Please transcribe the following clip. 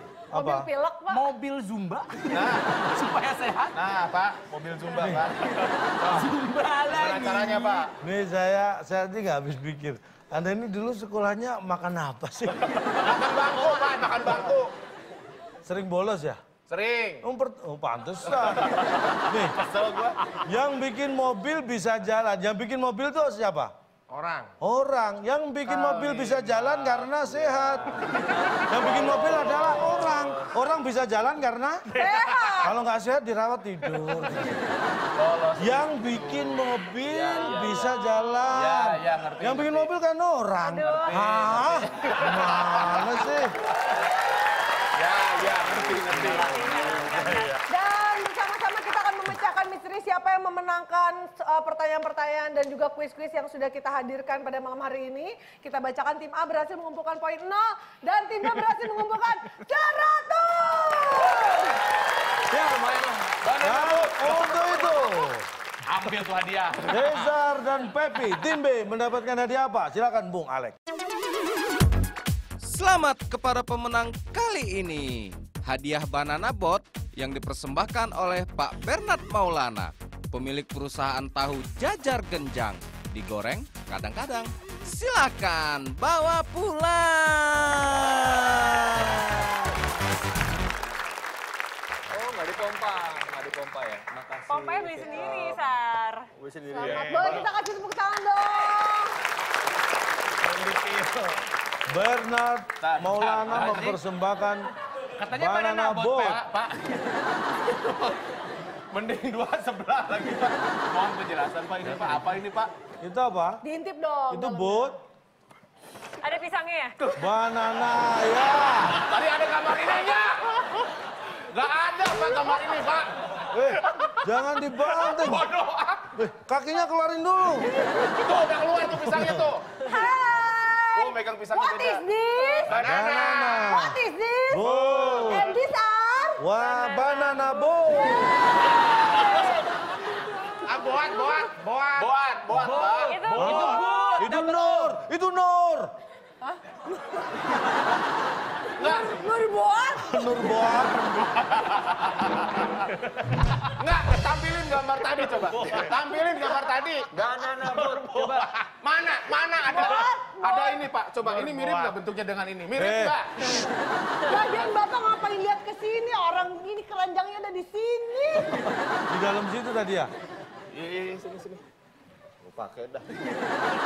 Mobil Apa? pilek, Pak. Mobil Zumba Nah, supaya sehat. nah, Pak, mobil Zumba, Pak. Zumba Gimana lagi. caranya, Pak? Nih saya, saya ini nggak habis pikir. Anda ini dulu sekolahnya makan apa sih? Makan bangku, Pak, makan bangku. Sering bolos ya? Sering. Oh, per- oh pantesan. Nih, gua. yang bikin mobil bisa jalan. Yang bikin mobil tuh siapa? Orang. Orang. Yang bikin mobil bisa jalan karena sehat. Yang bikin mobil adalah orang. Orang bisa jalan karena Sehat. kalau nggak sehat dirawat tidur. Yang bikin mobil bisa jalan. Ya, ya, ngerti, Yang bikin ngerti. mobil kan orang. Hah? Gimana sih? Ya, ya. Dan bersama-sama kita akan memecahkan misteri siapa yang memenangkan uh, pertanyaan-pertanyaan dan juga kuis-kuis yang sudah kita hadirkan pada malam hari ini. Kita bacakan tim A berhasil mengumpulkan poin 0 dan tim B berhasil mengumpulkan 100. Ya, lumayan lah. Dan untuk itu, Ambil tuh hadiah. Cesar dan Pepi, tim B mendapatkan hadiah apa? Silakan Bung Alex. Selamat kepada pemenang kali ini. Hadiah Banana Bot yang dipersembahkan oleh Pak Bernard Maulana, pemilik perusahaan tahu jajar genjang. Digoreng kadang-kadang. Silakan bawa pulang. Oh, nggak dipompa. Nggak dipompa ya. Makasih. Pompanya beli sendiri, Sar. Beli sendiri ya. Selamat. Boleh kita kasih tepuk tangan dong. Bernard Maulana mempersembahkan Katanya Banana banana boat. Pak. Pak. Mending dua sebelah lagi, Pak. Mohon penjelasan, Pak. Ini, Pak. Apa ini, Pak? itu apa? Diintip dong. Itu bot, Ada pisangnya ya? banana ya. Tadi ada kamar ini enggak? Enggak ada, Pak, kamar ini, Pak. Eh, jangan dibanting. Bodoh. Eh, kakinya keluarin dulu. Tuh, udah keluar tuh pisangnya tuh. Hai. Oh, megang pisangnya What beda. is this? Banana. What is this? Bot. And these are? Wah, banana bot. Ah, boat, boat, boat. Boat, boat, Pak. Itu Wah, itu Nur, itu Nur. Enggak, Nur buat? Nur boat. enggak. Tampilin gambar tadi coba. Tampilin gambar tadi. Banana boat. Coba. Mana, mana ada? Ada ini, Pak. Coba, ini mirip nggak bentuknya dengan ini? Mirip Eh. nggak? Lagian bapak ngapain lihat ke sini? Orang ini keranjangnya ada di sini. Di dalam situ tadi ya. Iya, iya, sini, sini. Lu pakai dah.